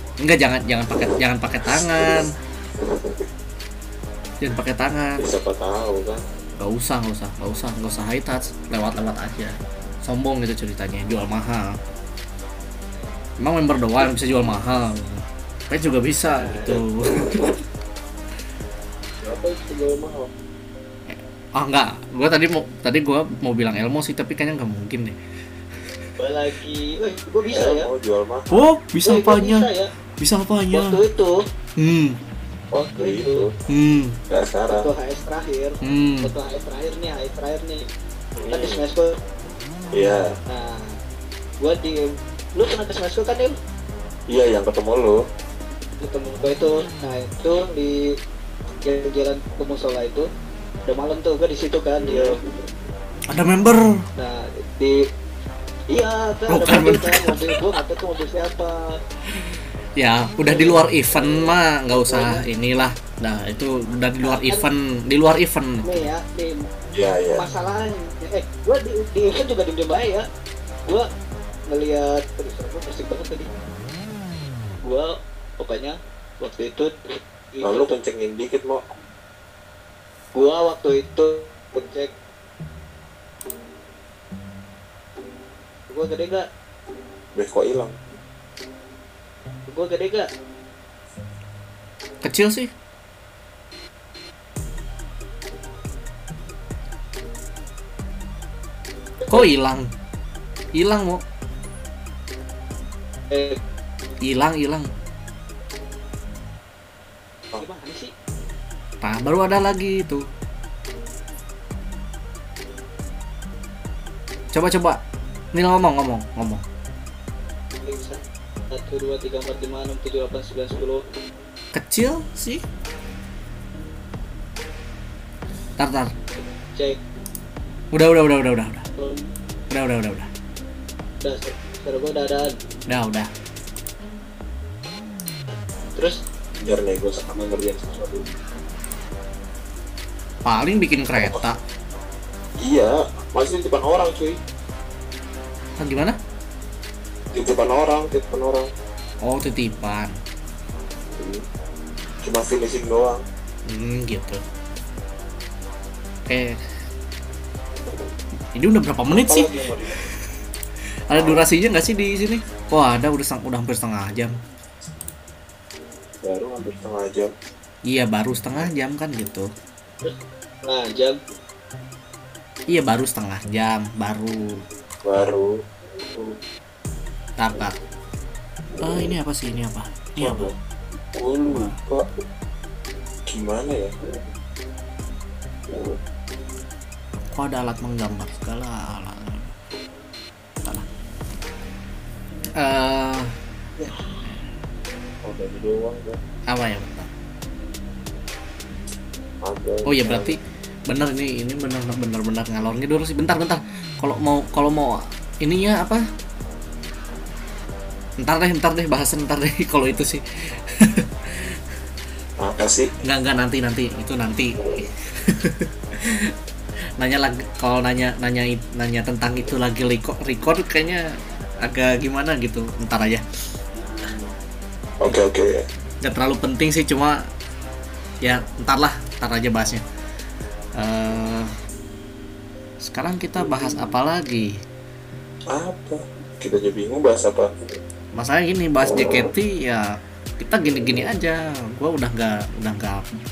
enggak jangan jangan pakai jangan pakai tangan jangan pakai tangan Ya, siapa tahu kan nggak usah nggak usah nggak usah nggak usah high touch lewat lewat aja sombong gitu ceritanya jual mahal emang member doang bisa jual mahal saya juga bisa gitu apa itu gak mahal ah nggak gue tadi mau tadi gue mau bilang Elmo sih tapi kayaknya nggak mungkin deh Gue lagi. Eh, gue bisa Eh, ya. mau jual mahal oh bisa Eh, gua apanya Bisa Iya. ya. bisa apanya Waktu itu, hmm waktu itu itu. hmm nggak sekarang waktu HS terakhir, hmm waktu HS terakhir nih, HS terakhir nih. Kan di smash School. Iya, Nah, gue di lu pernah ke smash School kan Im? iya yang ketemu lu. Di temen gue itu nah itu di jalan-jalan ke musola itu udah malam tuh gue di situ kan Iya. dia ada member nah di iya kan ada Bukan mobil bener. kan mobil gue nggak tahu tuh mobil siapa ya udah di luar event mah nggak usah inilah nah itu udah di luar event di luar event nih ya nih Iya, iya. masalahnya eh gue di di event juga diem-diem aja ya gue ngeliat terus gue pusing banget tadi gue pokoknya waktu itu Lalu kencengin dikit mau. gua waktu itu ngecek gua gede gak? Beh kok hilang? gua gede gak? kecil sih kok hilang hilang mau eh hilang hilang gimana sih? nah baru ada lagi itu coba coba Nil ngomong ngomong ngomong Ini bisa. satu dua tiga empat lima enam tujuh delapan sembilan sepuluh kecil sih tar tar cek udah udah udah udah udah udah um, udah udah udah udah udah sekarang gua udah ada udah udah terus Biar nego sama ngerjain sesuatu. paling bikin kereta Iya, masih di depan orang cuy. ah, gimana Di depan orang, di depan orang. oh titipan Hmm. Cuma finishing doang. Hmm, gitu. Eh. Ini udah berapa menit sih? Apalagi yang mau di- Ada durasinya nggak sih di sini? Wah, ada udah sang- udah hampir setengah jam. Baru hampir setengah jam. Iya, baru setengah jam kan gitu. nah jam iya baru setengah jam baru baru tapak Eh ini apa sih ini apa Iya, ini apa gue lupa gimana ya kok ada alat menggambar segala alat Entahlah. eh oh dari doang kan apa ya bentar ada oh ya berarti bener ini ini bener bener bener ngalor ngidul sih bentar bentar kalau mau kalau mau ininya apa ntar deh ntar deh bahasan ntar deh kalau itu sih apa sih nggak nggak nanti nanti itu nanti nanya lagi kalau nanya nanya nanya tentang itu lagi record, record kayaknya agak gimana gitu ntar aja oke oke ya. nggak terlalu penting sih cuma ya ntar lah ntar aja bahasnya eh sekarang kita bahas apa lagi apa kita jadi bingung bahas apa masalah gini bahas JKT ya kita gini-gini aja gua udah nggak udah nggak